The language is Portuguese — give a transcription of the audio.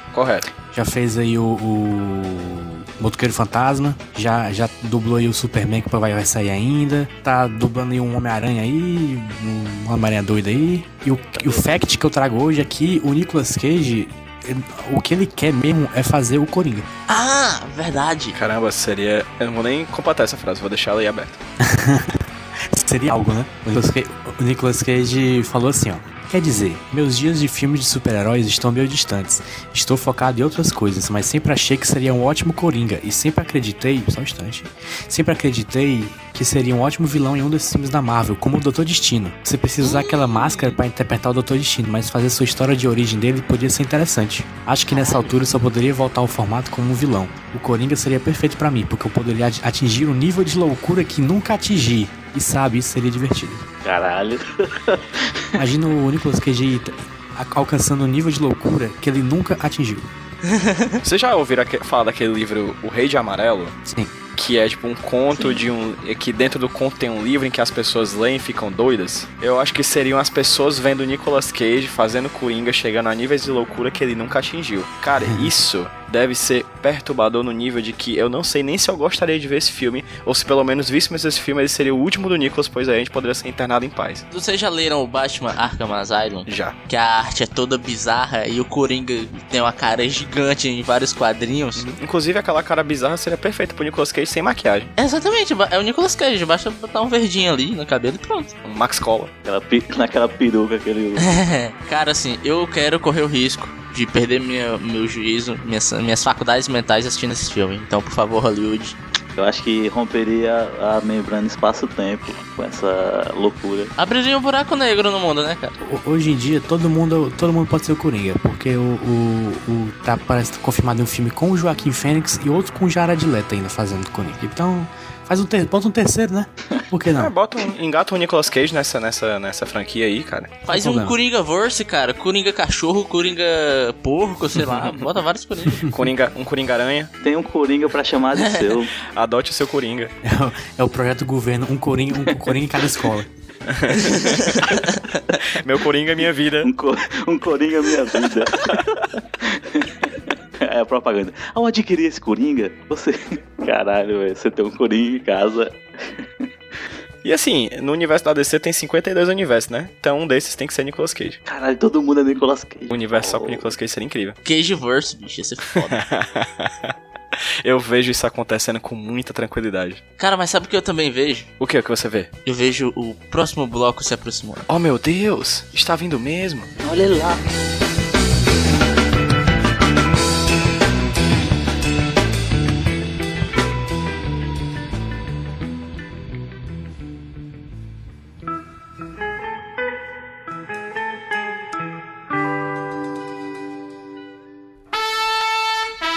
Correto. Já fez aí o, o Motoqueiro Fantasma, já, já dublou aí o Superman que vai, vai sair ainda, tá dublando aí um Homem-Aranha aí, um Homem-Aranha doido aí. E o, e o fact que eu trago hoje aqui, o é Nicolas Cage o que ele quer mesmo é fazer o Coringa. Ah, verdade. Caramba, seria. Eu não vou nem completar essa frase, vou deixar ela aí aberta. Seria algo, né? O Nicolas, Cage, o Nicolas Cage falou assim, ó. Quer dizer, meus dias de filmes de super-heróis estão meio distantes. Estou focado em outras coisas, mas sempre achei que seria um ótimo Coringa. E sempre acreditei, só um instante, sempre acreditei que seria um ótimo vilão em um desses filmes da Marvel, como o Doutor Destino. Você precisa usar aquela máscara para interpretar o Doutor Destino, mas fazer sua história de origem dele poderia ser interessante. Acho que nessa altura eu só poderia voltar ao formato como um vilão. O Coringa seria perfeito para mim, porque eu poderia atingir um nível de loucura que nunca atingi. E sabe, isso seria divertido. Caralho. Imagina o Nicolas Cage a- alcançando um nível de loucura que ele nunca atingiu. Vocês já ouviram aque- falar daquele livro O Rei de Amarelo? Sim. Que é tipo um conto de um. é Que dentro do conto tem um livro em que as pessoas leem e ficam doidas. Eu acho que seriam as pessoas vendo o Nicolas Cage fazendo Coringa chegando a níveis de loucura que ele nunca atingiu. Cara, isso deve ser perturbador no nível de que eu não sei nem se eu gostaria de ver esse filme, ou se pelo menos víssemos esse filme, ele seria o último do Nicolas, pois aí a gente poderia ser internado em paz. Vocês já leram o Batman Arkham Asylum? Já. Que a arte é toda bizarra e o Coringa tem uma cara gigante em vários quadrinhos. Inclusive, aquela cara bizarra seria perfeita pro Nicolas Cage sem maquiagem. É exatamente, é o Nicolas Cage, basta botar um verdinho ali no cabelo e pronto. Um Max Collar. Aquela pi- naquela peruca que ele usa. Cara, assim, eu quero correr o risco de perder minha- meu juízo, minhas, minhas faculdades mentais assistindo esse filme. Então, por favor, Hollywood, Eu acho que romperia a membrana espaço-tempo com essa loucura. abriria um buraco negro no mundo, né, cara? O- Hoje em dia todo mundo, todo mundo pode ser o Coringa, porque o, o, o- tá parece confirmado um filme com o Joaquim Fênix e outro com o Jared Leto ainda fazendo Coringa. Então, faz um ter, bota um terceiro, né? Por que É, não? bota um, engata o Nicolas Cage nessa, nessa, nessa franquia aí, cara. Faz Qual o um problema? Coringa Verse, cara. Coringa cachorro, Coringa porco, sei lá. Bota vários Coringas. Coringa, um Coringa-aranha, Tem um coringa pra chamar de seu. adote o seu Coringa. É o, é o projeto governo, um Coringa, um Coringa em cada escola. Meu Coringa é minha vida. Um, co- um coringa minha vida. É a propaganda. Ao adquirir esse coringa, você. Caralho, velho, você tem um coringa em casa. E assim, no universo da DC tem 52 universos, né? Então um desses tem que ser Nicolas Cage. Caralho, todo mundo é Nicolas Cage. O universo só com Nicolas Cage seria incrível. Cage Verse, bicho, ia ser foda. Eu vejo isso acontecendo com muita tranquilidade. Cara, mas sabe o que eu também vejo? O que é que você vê? Eu vejo o próximo bloco se aproximando. Oh meu Deus, está vindo mesmo. Olha lá.